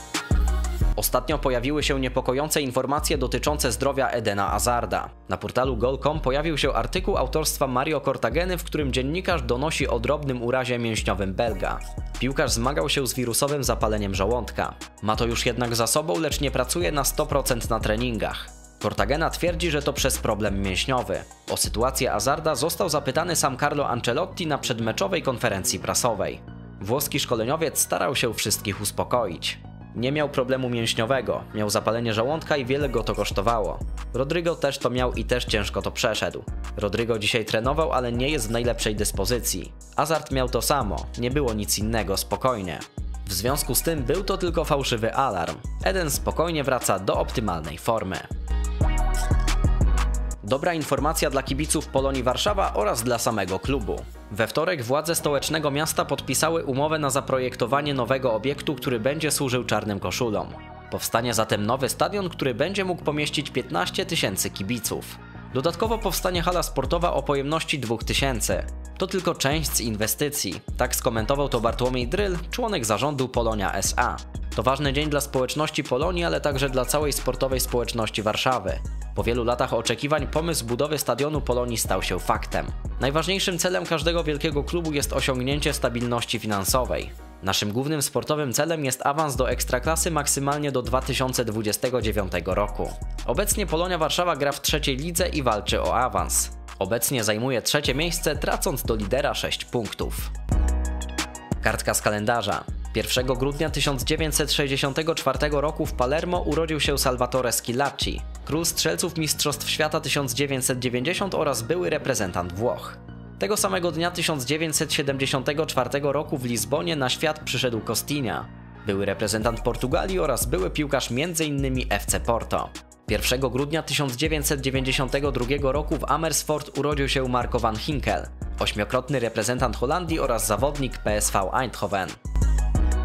Ostatnio pojawiły się niepokojące informacje dotyczące zdrowia Edena Azarda. Na portalu Goal.com pojawił się artykuł autorstwa Mario Cortageny, w którym dziennikarz donosi o drobnym urazie mięśniowym Belga. Piłkarz zmagał się z wirusowym zapaleniem żołądka. Ma to już jednak za sobą, lecz nie pracuje na 100% na treningach. Cortagena twierdzi, że to przez problem mięśniowy. O sytuację Azarda został zapytany sam Carlo Ancelotti na przedmeczowej konferencji prasowej. Włoski szkoleniowiec starał się wszystkich uspokoić. Nie miał problemu mięśniowego, miał zapalenie żołądka i wiele go to kosztowało. Rodrygo też to miał i też ciężko to przeszedł. Rodrygo dzisiaj trenował, ale nie jest w najlepszej dyspozycji. Azart miał to samo, nie było nic innego, spokojnie. W związku z tym był to tylko fałszywy alarm. Eden spokojnie wraca do optymalnej formy. Dobra informacja dla kibiców Polonii Warszawa oraz dla samego klubu. We wtorek władze stołecznego miasta podpisały umowę na zaprojektowanie nowego obiektu, który będzie służył czarnym koszulom. Powstanie zatem nowy stadion, który będzie mógł pomieścić 15 tysięcy kibiców. Dodatkowo powstanie hala sportowa o pojemności 2000. To tylko część z inwestycji. Tak skomentował to Bartłomiej Dryl, członek zarządu Polonia SA. To ważny dzień dla społeczności Polonii, ale także dla całej sportowej społeczności Warszawy. Po wielu latach oczekiwań pomysł budowy stadionu Polonii stał się faktem. Najważniejszym celem każdego wielkiego klubu jest osiągnięcie stabilności finansowej. Naszym głównym sportowym celem jest awans do ekstraklasy maksymalnie do 2029 roku. Obecnie Polonia Warszawa gra w trzeciej lidze i walczy o awans. Obecnie zajmuje trzecie miejsce, tracąc do lidera 6 punktów. Kartka z kalendarza. 1 grudnia 1964 roku w Palermo urodził się Salvatore Schilacci, król strzelców Mistrzostw Świata 1990 oraz były reprezentant Włoch. Tego samego dnia 1974 roku w Lizbonie na świat przyszedł Costinha, były reprezentant Portugalii oraz były piłkarz m.in. FC Porto. 1 grudnia 1992 roku w Amersfoort urodził się Marco van Hinkel, ośmiokrotny reprezentant Holandii oraz zawodnik PSV Eindhoven.